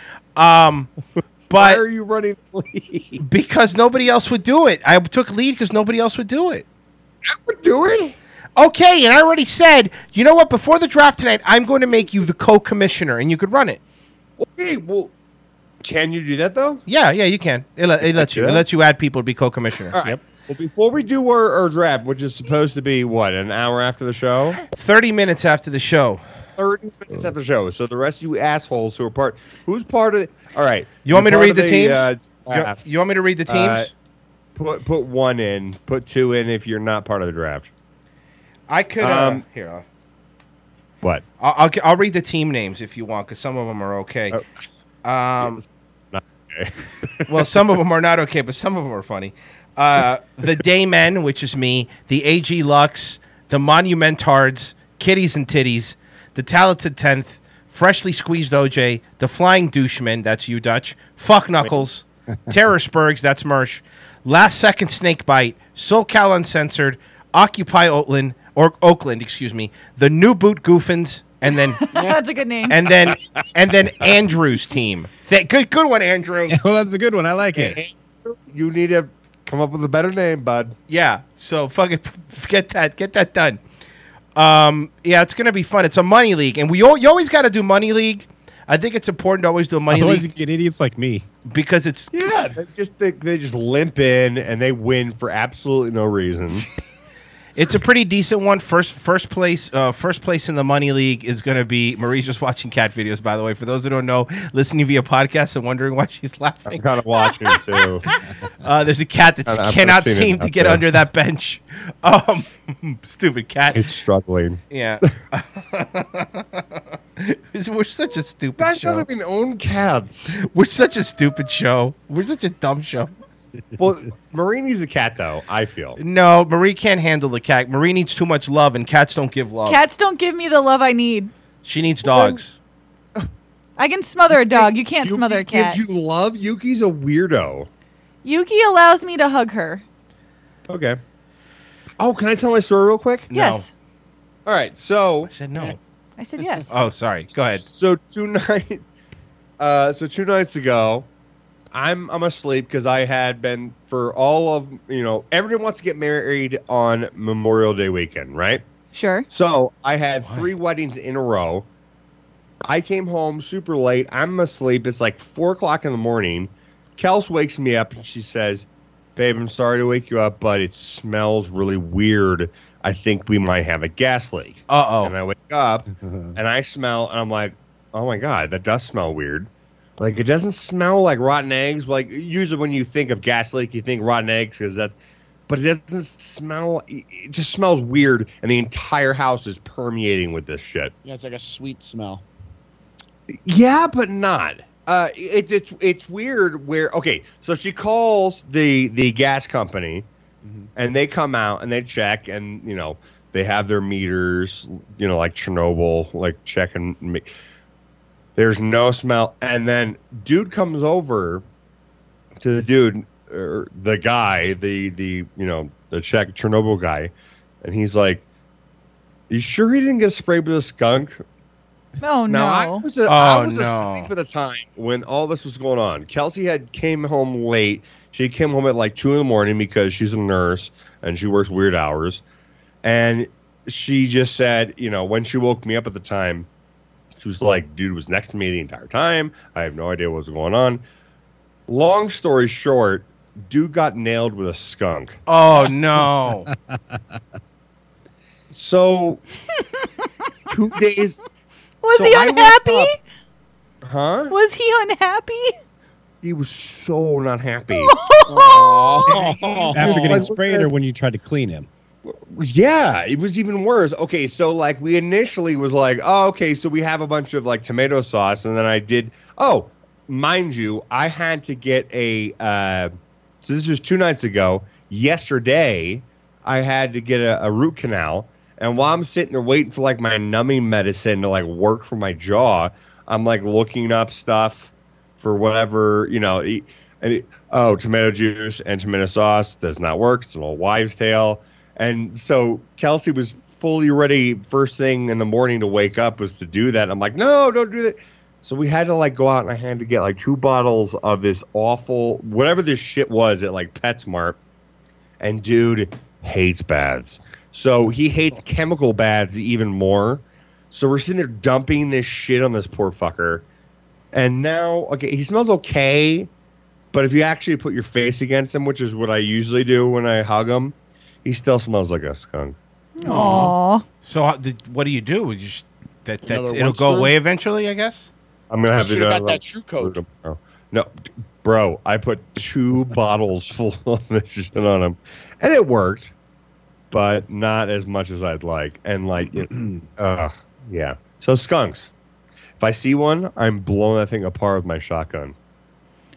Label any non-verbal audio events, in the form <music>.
Um, but Why are you running the league? <laughs> Because nobody else would do it. I took lead because nobody else would do it. I would do it. Okay, and I already said, you know what? Before the draft tonight, I'm going to make you the co-commissioner, and you could run it. Okay, well, can you do that though? Yeah, yeah, you can. It, le- it lets you. It Yeah. lets you add people to be co-commissioner. All right. Well, before we do our, our draft, which is supposed to be what an hour after the show, Thirty minutes after the show. thirty minutes after the show. So the rest of you assholes who are part, who's part of? All right. You want me to You're read part of the teams? You, you want me to read the teams? Uh, put put one in. Put two in if you're not part of the draft. I could. Uh, um, here, I'll, What? I'll, I'll I'll read the team names if you want, because some of them are okay. Um, <laughs> well, some of them are not okay, but some of them are funny. Uh, the Daymen, which is me, the AG Lux, the Monumentards, Kitties and Titties, the Talented Tenth, Freshly Squeezed OJ, the Flying Doucheman, that's you, Dutch, Fuck Knuckles, Terror Spurgs, that's Mersh, Last Second Snake Bite, SoCal Uncensored, Occupy Oakland, or Oakland, excuse me, the New Boot Goofins, and then That's a good name. and then and then Andrew's team. Th- good good one, Andrew. <laughs> well, that's a good one. I like it. You need to come up with a better name, bud. Yeah. So fucking <laughs> get that get that done. Um, yeah, it's gonna be fun. It's a money league, and we all, you always got to do money league. I think it's important to always do a money Otherwise, league you get idiots like me. because it's Yeah, they just they, they just limp in and they win for absolutely no reason. <laughs> It's a pretty decent one. First, first place, uh, first place in the money league is going to be Marie's just watching cat videos. By the way, for those who don't know, listening via podcast and wondering why she's laughing. I'm kind of watching too. <laughs> Uh, there's a cat that I've- I've cannot seen it seem to out get there. under that bench. <laughs> Um, stupid cat. It's struggling. Yeah. <laughs> We're such a stupid Guys show. don't even own cats. <laughs> We're such a stupid show. We're such a dumb show. Well, Marini's a cat though. I feel. No, Marie can't handle the cat. Marie needs too much love, and cats don't give <laughs> love. Cats don't give me the love I need. She needs dogs. I can smother a dog. You can't Yuki smother a cat. Gives you love. Yuki's a weirdo. Yuki allows me to hug her. Okay. Oh, can I tell my story real quick? Yes. All right. So I said no. I said yes. Oh, sorry. Go ahead. So two <laughs> night, uh, so two nights ago, I'm I'm asleep because I had been for all of you know everyone wants to get married on Memorial Day weekend, right? Sure. So I had three weddings in a row. I came home super late. I'm asleep. It's like four o'clock in the morning. Kels wakes me up and she says, Babe, I'm sorry to wake you up, but it smells really weird. I think we might have a gas leak. Uh oh. And I wake <laughs> up and I smell and I'm like, Oh my God, that does smell weird. Like it doesn't smell like rotten eggs. Like usually when you think of gas leak, you think rotten eggs because that's but it doesn't smell it it just smells weird and the entire house is permeating with this shit Yeah, it's like a sweet smell. yeah but not uh it, it's it's weird where okay so she calls the the gas company Mm-hmm. and they come out and they check and you know they have their meters you know like chernobyl like checking me there's no smell and then dude comes over to the dude or the guy the the you know the czech chernobyl guy and he's like you sure he didn't get sprayed with a skunk Oh no. now I was, a, I Oh, was no. asleep at the time when all this was going on. Kelsey had came home late. She came home at like two in the morning because she's a nurse and she works weird hours. And she just said, you know, when she woke me up at the time, she was like, dude was next to me the entire time. I have no idea what was going on. Long story short, dude got nailed with a skunk. Oh no. So two days Was So he I wake unhappy? huh? Was he unhappy? He was so not happy. Oh, After getting Like, sprayed or when you tried to clean him. Yeah, it was even worse. Okay, so like we initially was like, oh, okay, so we have a bunch of like tomato sauce, and then I did. Oh, mind you, I had to get a. Uh, so this was two nights ago. Yesterday, I had to get a, a root canal, and while I'm sitting there waiting for like my numbing medicine to like work for my jaw, I'm like looking up stuff for whatever you know. e- And it- oh, tomato juice and tomato sauce does not work. It's an old wives' tale. And so Kelsey was fully ready first thing in the morning to wake up was to do that. I'm like, no, don't do that. So we had to like go out and I had to get like two bottles of this awful whatever this shit was at like PetSmart. And dude hates baths. So he hates chemical baths even more. So we're sitting there dumping this shit on this poor fucker. And now, okay, he smells okay, but if you actually put your face against him, which is what I usually do when I hug him, he still smells like a skunk. Aww. So how, did, what do you do? You just, that, that Another it'll one-star? go away eventually, I guess. I'm gonna have to Should've do got that true coat. tomorrow. No, d- bro, I put two <laughs> bottles full of this shit on him, and it worked, but not as much as I'd like. And like, it, ugh, yeah. So skunks. If I see one, I'm blowing that thing apart with my shotgun.